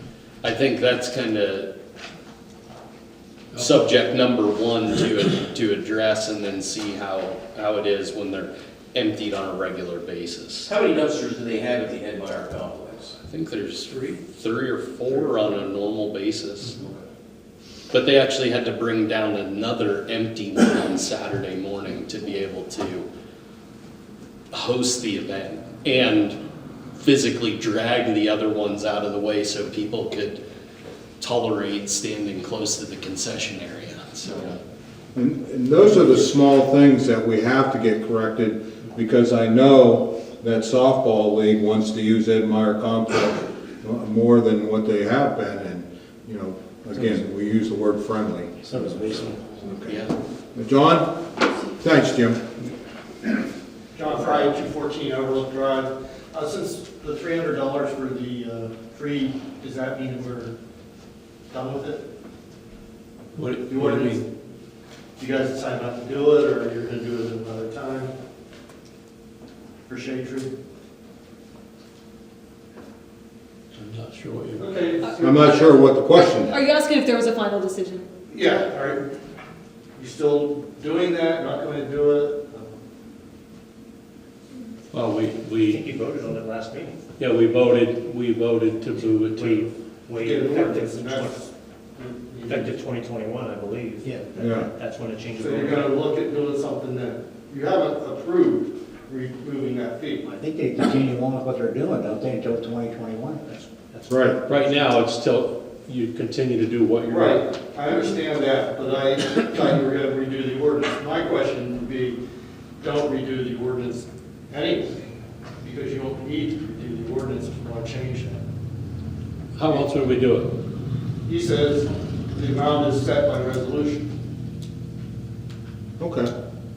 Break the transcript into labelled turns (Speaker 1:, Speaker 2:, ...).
Speaker 1: I think that's kind of subject number one to, to address and then see how, how it is when they're emptied on a regular basis.
Speaker 2: How many dumpsters do they have at the Ed Meyer complex?
Speaker 1: I think there's three, three or four on a normal basis. But they actually had to bring down another empty one on Saturday morning to be able to host the event and physically drag the other ones out of the way so people could tolerate standing close to the concession area, so.
Speaker 3: And and those are the small things that we have to get corrected, because I know that softball league wants to use Ed Meyer complex more than what they have been, and, you know, again, we use the word friendly.
Speaker 4: So does baseball.
Speaker 3: Okay.
Speaker 1: Yeah,
Speaker 3: John? Thanks, Jim.
Speaker 5: John Fry, 214 Overlook Drive. Uh, Since the $300 for the uh, free, does that mean we're done with it?
Speaker 4: What,
Speaker 5: You
Speaker 4: what do
Speaker 5: want
Speaker 4: you
Speaker 5: to,
Speaker 4: mean?
Speaker 5: do you guys decide not to do it, or you're going to do it another time? For shade tree?
Speaker 4: I'm not sure what you're.
Speaker 5: Okay.
Speaker 3: I'm not sure what the question is.
Speaker 6: Are you asking if there was a final decision?
Speaker 5: Yeah, are you still doing that, not going to do it?
Speaker 4: Well, we,
Speaker 7: I
Speaker 4: we,
Speaker 7: think you voted on it last meeting.
Speaker 4: yeah, we voted, we voted to move it to,
Speaker 7: Way
Speaker 5: Get an
Speaker 7: effective,
Speaker 5: ordinance,
Speaker 7: twen-
Speaker 5: and that's-
Speaker 7: effective twenty twenty-one, I believe. Yeah.
Speaker 3: Yeah.
Speaker 7: That's when it changes.
Speaker 5: So you're going to look at doing something then? You haven't approved removing that fee.
Speaker 8: I think they continue on with what they're doing, don't they, until 2021?
Speaker 7: That's- that's-
Speaker 3: Right,
Speaker 4: right now, it's still, you continue to do what you're.
Speaker 5: Right, I understand that, but I thought you were gonna redo the ordinance. My question would be, don't redo the ordinance anyway, because you don't need to redo the ordinance if you want to change that.
Speaker 4: How else would we do it?
Speaker 5: He says the amount is set by resolution,
Speaker 3: okay.